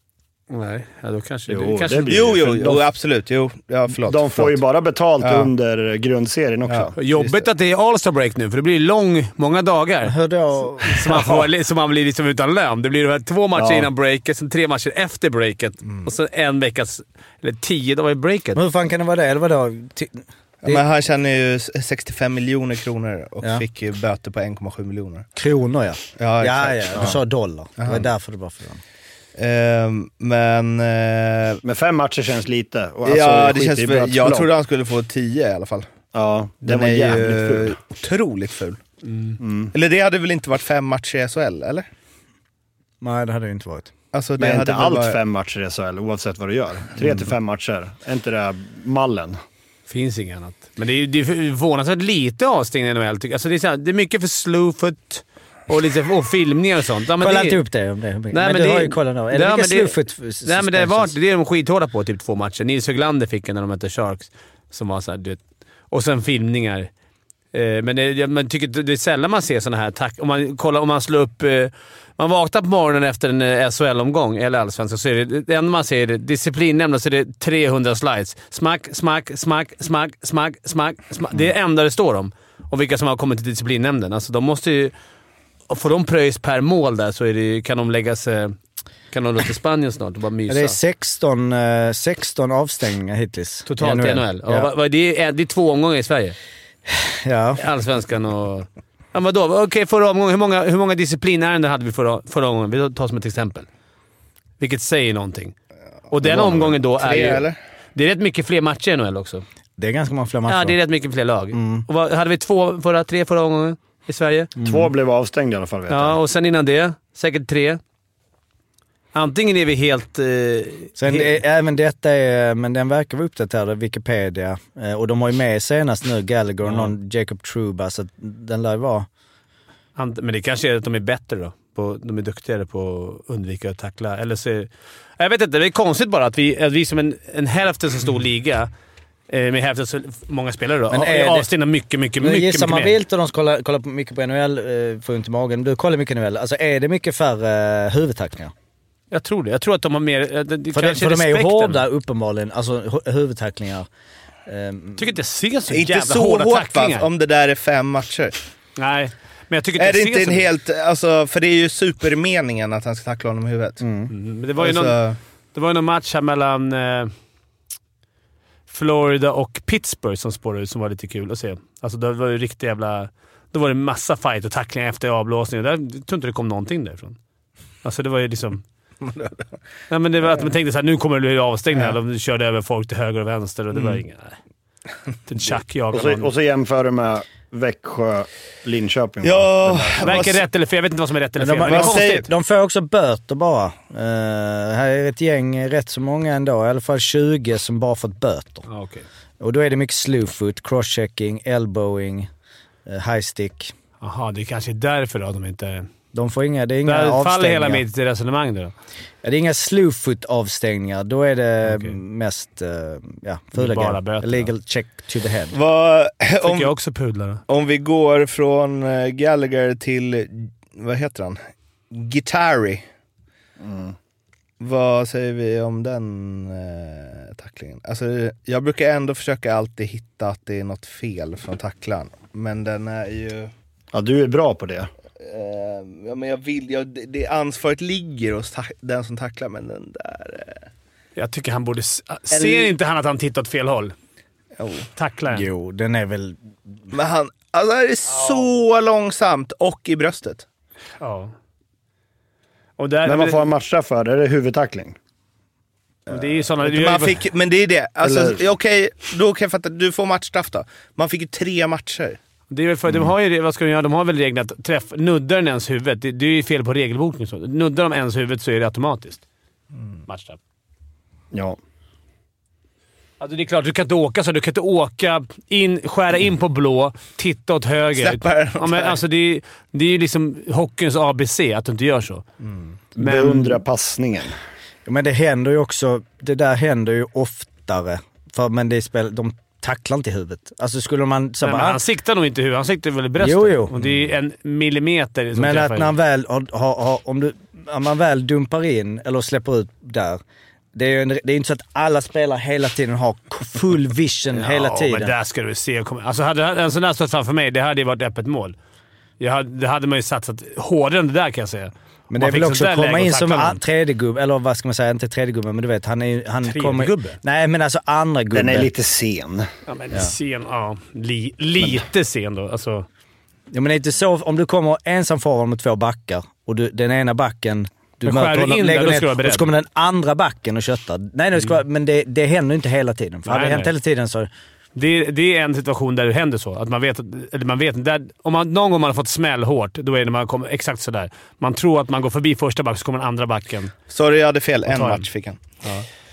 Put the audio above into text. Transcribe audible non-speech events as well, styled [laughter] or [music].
Nej, ja, då kanske Jo, det kanske det blir- Jo, jo, För jo de- absolut. Jo, ja, förlåt. De får ju förlåt. bara betalt Ja. under grundserien också. Ja. Jobbigt att det är All-Star break nu, för det blir lång, många dagar. Hur då? Så man, får, så man blir liksom utan lön. Det blir de här två matcher Ja. innan breaket, sen tre matcher efter breaket och sen en veckas... Eller tio dagar i breaket. Men hur fan kan det vara det? Eller vadå? Ty- Ja, men han tjänar ju s- 65 miljoner kronor och Ja. fick ju böter på 1,7 miljoner. Kronor ja. Ja, Ja, exakt. ja. Du sa dollar. Det var därför det var för dem. Ehm, men... eh, Men fem matcher känns lite. Och alltså, ja, det skit känns i väl, jag bötesbelopp. trodde han skulle få 10 i alla fall. Ja, den Den var är jävligt ju ful. Mm. otroligt ful. Mm. Eller det hade väl inte varit fem matcher i SHL, eller? Nej, det hade det inte varit. Alltså, det Men hade Mm. inte väl allt varit- fem matcher i SHL, oavsett vad du gör. Tre till fem matcher. Är inte det mallen? Finns inget annat. Men det är ju det är förvånansvärt lite avstängning i NHL. tycker jag. Alltså det, är så här, det är mycket för slowfoot och, lite, och filmningar och sånt. Ja, men Kolla typ det, inte upp det om det. Men, du har ju kollat då. Eller Ja, vilka men det- slowfoot Nej, men det, var, det är de skithårda på, typ två matcher. Nils Höglander fick en när de mötte Sharks. Som var så här, du vet, och sen filmningar. Eh, men det, jag- man tycker, inte- det är sällan man ser såna här tack om man kollar Om man slår upp... Eh, man vaknar på morgonen efter en eh, SHL-omgång, eller allsvenskan, så är det, det enda man ser är det- disciplinnämnden så är det 300 slides. Smack, smack, smack, smack, smack, smack. smack. Det är det enda det står om. Och vilka som har kommit till disciplinnämnden. Alltså, de måste ju... och Får de pröjs per mål där så är det, ju- kan de lägga sig... Kan de dra till Spanien snart och bara mysa? Det är 16, eh, 16 avstängningar hittills. Totalt i NHL. Ja. Ja. vad- vad- det, är, det är två omgångar i Sverige. ja. Allsvenskan och... Ja, vadå? Okej, förra omgången. Hur många, hur många disciplinärenden hade vi förra, förra omgången? Vi tar som ett exempel. Vilket säger någonting. Och den omgången då är Tre, ju... eller? Det är rätt mycket fler matcher i NHL också. Det är ganska många fler matcher. Ja, det är rätt mycket fler lag. Och vad, hade vi två förra, tre förra omgången i Sverige? Mm. Två blev avstängda i alla fall vet Ja, och sen innan det säkert tre. Antingen är vi helt... Eh, Sen, helt- eh, även detta är, men den verkar vara uppdaterad, Wikipedia. Eh, Och de har ju med senast nu Gallagher och någon Jacob Truba, så att den lär ju vara... Ant- Men det kanske är att de är bättre då. På, de är duktigare på att undvika att tackla. Eller så är, jag vet inte, det är konstigt bara att vi, att vi som en, en hälften så stor liga eh, med hälften så många spelare då, Men har- är är det- avstängda mycket, mycket, Nu mycket, gissar mycket man mer. vilt och de ska kolla, kolla på mycket på NHL, eh, får ont i magen. Du kollar mycket NHL. Alltså är det mycket färre eh, huvudtacklingar? Jag tror det. Jag tror att de har mer... eh, Det, det För, de- kanske för de är ju respekten. hårda uppenbarligen, alltså hu- huvudtacklingar. Ehm, Jag tycker inte jag ser så Inte jävla så hårda hårt va? tacklingar. Om det där är fem matcher. Nej, men jag tycker Är inte det jag inte ser en så- helt... Alltså, för det är ju supermeningen att han ska tackla honom i huvudet. Mm, men Det var ju Alltså, någon, det var ju någon match här mellan eh, Florida och Pittsburgh som spårade ut som var lite kul att se. Alltså det var ju riktigt jävla... Då var det massa fight och tacklingar efter avblåsningen. Där jag tror inte det kom någonting därifrån. Alltså det var ju [laughs] liksom... Nej, men det var att man tänkte såhär, nu kommer det bli avstängning här. De körde över folk till höger och vänster och det var inga... nej. Typ Chuck Och så, jagade och någon. så jämför du med Växjö, Linköping. Ja, Verkar vad- rätt eller fel. Jag vet inte vad som är rätt eller Men fel. de, de, Men det är vad säger- konstigt. de får också böter bara. Eh, här är ett gäng, eh, rätt så många ändå, i alla fall 20 som bara fått böter. Ja, okej. Och då är det mycket slowfoot, crosschecking, elbowing, eh, high stick. Jaha, det är kanske är därför då de inte... De får inga, det är inga Där faller avstängningar. hela mitt resonemang då. Ja, Det är inga slowfoot avstängningar. Då är det Okej. mest eh, ja, Det fula är bara grejer. böter, Illegal check to the head. Vad, Tycker om, jag också pudlar. då. om vi går från eh, Gallagher till, vad heter han? Guitari. Vad säger vi om den eh, tacklingen? Alltså, jag brukar ändå försöka alltid hitta att det är något fel från tacklaren. Men den är ju... Ja, du är bra på det. Eh, ja, men jag vill, jag, det, det ansvaret ligger hos ta- den som tacklar, men den där... eh, Jag tycker han borde... s- ah, Ser inte han att han tittar åt fel håll? Eh, oh. Tacklar den. Jo, den är väl... Men han, alltså det är så långsamt och i bröstet. Ja. Och där, När man får en matcha för det, är det huvudtackling? det är ju såna, det är ju- Man fick, men det är det. Alltså, Eller- Okej, då kan jag fatta. Du får matchstraff då. Man fick ju tre matcher. det är väl för, De har ju, vad ska de göra? De har väl regeln att träff, nuddar den ens huvudet. Det, det är ju fel på regelboken. och Så. Nuddar de ens huvudet så är det automatiskt. Mm. matchstraff. Ja. Alltså det är klart, du kan inte åka så. Du kan inte åka, in, skära in på blå, titta åt höger. Släppa den åt ja, men, höger. alltså, det, är, det är ju liksom hockeyns ABC att du inte gör så. Men- Beundra passningen. Ja, Men det händer ju också, det där händer ju oftare. För, men det är spel, de tacklar inte i huvudet. Alltså skulle man... Så Men bara, han siktar nog inte i huvudet. Han siktar väl i bröstet. Jo, jo. Och det är en millimeter som men träffar att när han in. väl har, har, har, om du, om man väl dumpar in eller släpper ut där. Det är ju en, det är inte så att alla spelare hela tiden har full vision hela [laughs] Ja, tiden. men där ska du se. Kom- Alltså, hade en sån där stått framför mig, det hade ju varit öppet mål. Jag hade, det hade man ju satsat hårdare än det där kan jag säga. Men det Om man är väl fick också sånt där att komma läge in och som tackla någon. an- tredje gubbe, eller vad ska man säga? Inte tredje gubbe, men du vet. Han är ju... han kommer- gubbe? Nej, men alltså andra gubbe. Den är lite sen. Ja, men sen. Ja, li, lite sen då. Alltså, Ja, men det är inte så. Om du kommer ensam forward med två backar och du, den ena backen... Du Men skär du in där, då ska du vara beredd. Mm. och så kommer den andra backen och köttar. Nej, det ska, vara- men det, det händer ju inte hela tiden. För hade Nej, det hänt nej. hela tiden så... det, det är en situation där det händer så. Att man vet, att- eller man vet, där, om man, någon gång man har fått smäll hårt, då är det när man kommer exakt sådär. Man tror att man går förbi första backen, så kommer den andra backen. Sorry, jag hade fel. En ta en. match fick han.